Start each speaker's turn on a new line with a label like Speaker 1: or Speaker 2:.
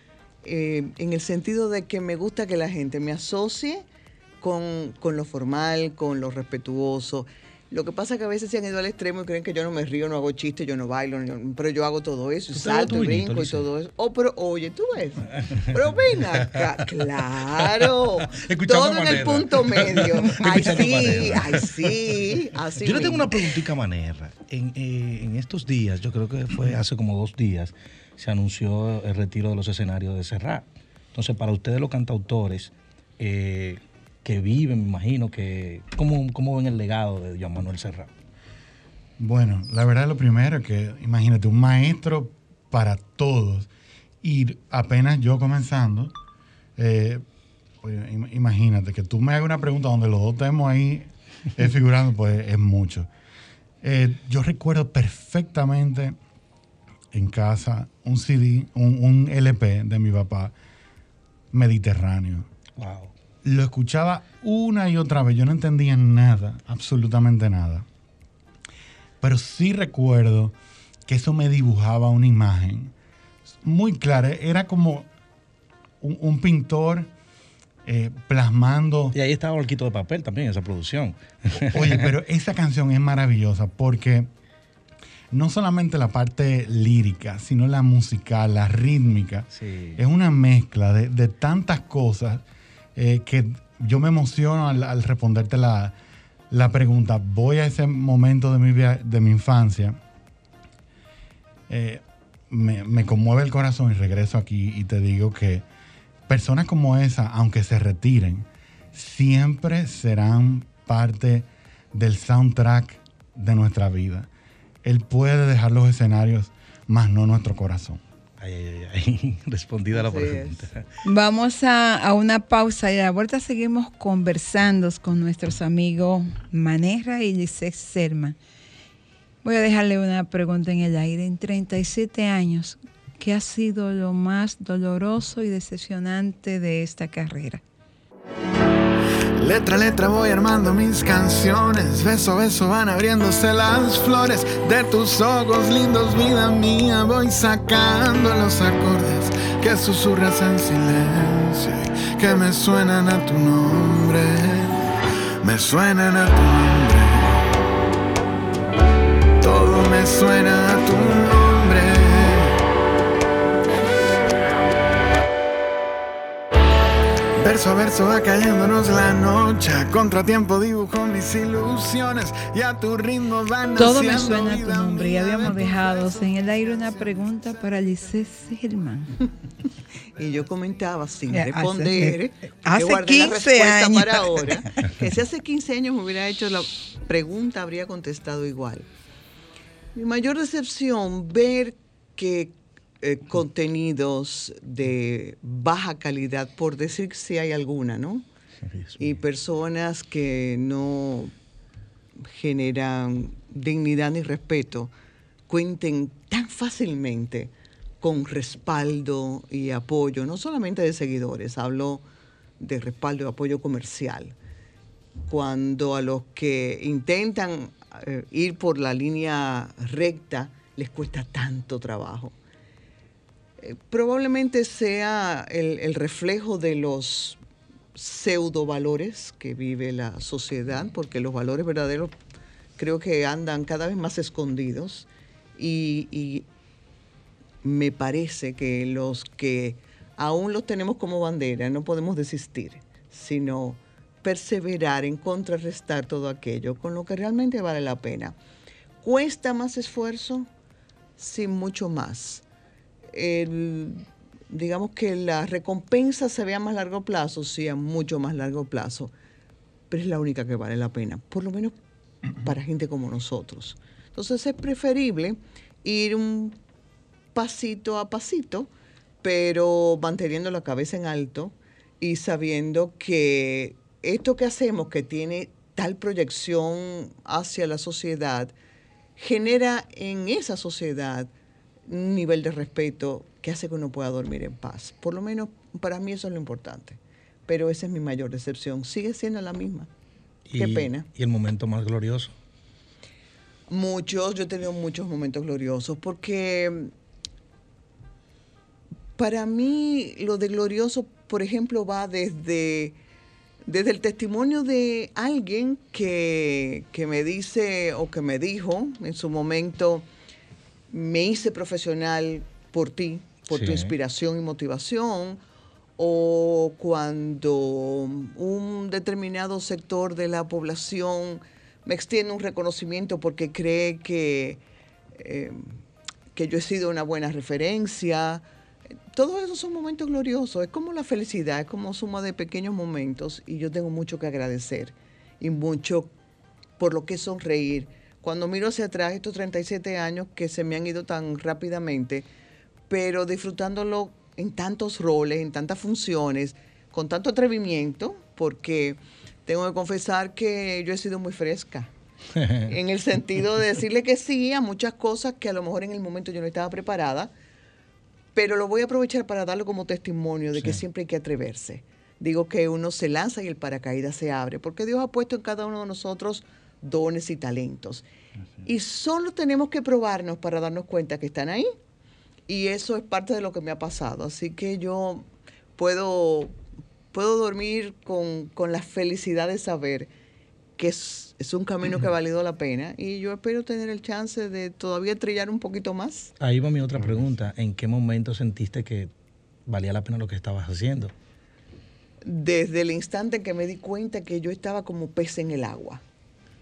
Speaker 1: Eh, en el sentido de que me gusta que la gente me asocie con, con lo formal, con lo respetuoso. Lo que pasa es que a veces se han ido al extremo y creen que yo no me río, no hago chistes, yo no bailo, yo- pero yo hago todo eso, salto, y brinco y todo eso. Oh, pero oye, tú ves. Pero ven acá, claro.
Speaker 2: Escuchando
Speaker 1: todo en el punto medio. Ay, sí,
Speaker 2: manera.
Speaker 1: ay, sí. Así
Speaker 2: yo le tengo una preguntita manera. En, eh, en estos días, yo creo que fue hace como dos días, se anunció el retiro de los escenarios de Serrat. Entonces, para ustedes los cantautores eh, que viven, me imagino que, ¿cómo, ¿cómo ven el legado de Joan Manuel Serrat?
Speaker 3: Bueno, la verdad lo primero es que, imagínate, un maestro para todos. Y apenas yo comenzando, eh, imagínate que tú me hagas una pregunta donde los dos estemos ahí eh, figurando, pues es mucho. Eh, yo recuerdo perfectamente en casa un CD, un, un LP de mi papá, Mediterráneo.
Speaker 2: Wow.
Speaker 3: Lo escuchaba una y otra vez, yo no entendía nada, absolutamente nada. Pero sí recuerdo que eso me dibujaba una imagen muy clara. Era como un, un pintor eh, plasmando.
Speaker 2: Y ahí estaba Olquito de Papel también, esa producción.
Speaker 3: Oye, pero esa canción es maravillosa porque no solamente la parte lírica, sino la musical, la rítmica.
Speaker 2: Sí.
Speaker 3: Es una mezcla de, de tantas cosas eh, que yo me emociono al, responderte la, la pregunta. Voy a ese momento de mi, de mi infancia, eh, me, me conmueve el corazón y regreso aquí y te digo que personas como esa, aunque se retiren, siempre serán parte del soundtrack de nuestra vida. Él puede dejar los escenarios, más no nuestro corazón.
Speaker 2: Ay, ay, ay. Respondida la pregunta.
Speaker 4: Vamos a, a una pausa y a la vuelta seguimos conversando con nuestros amigos Manerra y Lisette Serma. Voy a dejarle una pregunta en el aire. En 37 años, ¿qué ha sido lo más doloroso y decepcionante de esta carrera?
Speaker 5: Letra a letra voy armando mis canciones, beso a beso van abriéndose las flores. De tus ojos lindos, vida mía, voy sacando los acordes que susurras en silencio que me suenan a tu nombre, me suenan a tu nombre, todo me suena a tu nombre. Verso a verso va cayéndonos la noche. A contratiempo dibujo mis ilusiones y a tu ritmo van
Speaker 4: Todo me suena a tu nombre. Y
Speaker 5: mía
Speaker 4: habíamos dejado en el aire una pregunta para Lisette Serman.
Speaker 1: Y yo comentaba sin
Speaker 4: Ya, hace-
Speaker 1: responder,
Speaker 4: hace
Speaker 1: la
Speaker 4: 15
Speaker 1: respuesta
Speaker 4: años.
Speaker 1: para ahora, que si hace 15 años me hubiera hecho la pregunta, habría contestado igual. Mi mayor decepción, ver que eh, contenidos de baja calidad, por decir si hay alguna, ¿no? Y personas que no generan dignidad ni respeto, cuenten tan fácilmente con respaldo y apoyo, no solamente de seguidores, hablo de respaldo y apoyo comercial. Cuando a los que intentan eh, ir por la línea recta les cuesta tanto trabajo. Probablemente sea el, reflejo de los pseudo valores que vive la sociedad, porque los valores verdaderos creo que andan cada vez más escondidos y, y me parece que los que aún los tenemos como bandera no podemos desistir, sino perseverar en contrarrestar todo aquello con lo que realmente vale la pena. ¿Cuesta más esfuerzo? Sí, mucho más. Digamos que la recompensa se vea a más largo plazo, sí, a mucho más largo plazo, pero es la única que vale la pena, por lo menos para gente como nosotros. Entonces es preferible ir un pasito a pasito, pero manteniendo la cabeza en alto y sabiendo que esto que hacemos, que tiene tal proyección hacia la sociedad, genera en esa sociedad un nivel de respeto que hace que uno pueda dormir en paz. Por lo menos para mí eso es lo importante. Pero esa es mi mayor decepción. Sigue siendo la misma. Qué pena.
Speaker 2: Y el momento más glorioso.
Speaker 1: Muchos, yo he tenido muchos momentos gloriosos porque para mí lo de glorioso, por ejemplo, va desde desde el testimonio de alguien que, que me dice o que me dijo en su momento, me hice profesional por ti, por tu inspiración y motivación, o cuando un determinado sector de la población me extiende un reconocimiento porque cree que, eh, que yo he sido una buena referencia. Todos esos son momentos gloriosos, es como la felicidad, es como suma de pequeños momentos y yo tengo mucho que agradecer y mucho por lo que sonreír. Cuando miro hacia atrás estos 37 años que se me han ido tan rápidamente, pero disfrutándolo en tantos roles, en tantas funciones, con tanto atrevimiento, porque tengo que confesar que yo he sido muy fresca. en el sentido de decirle que sí a muchas cosas que a lo mejor en el momento yo no estaba preparada, pero lo voy a aprovechar para darlo como testimonio de que siempre hay que atreverse. Digo que uno se lanza y el paracaídas se abre, porque Dios ha puesto en cada uno de nosotros dones y talentos. Y solo tenemos que probarnos para darnos cuenta que están ahí. Y eso es parte de lo que me ha pasado. Así que yo puedo, puedo dormir con, con la felicidad de saber que es, es un camino que ha valido la pena. Y yo espero tener el chance de todavía trillar un poquito más.
Speaker 2: Ahí va mi otra pregunta. ¿En qué momento sentiste que valía la pena lo que estabas haciendo?
Speaker 1: desde el instante en que me di cuenta que yo estaba como pez en el agua.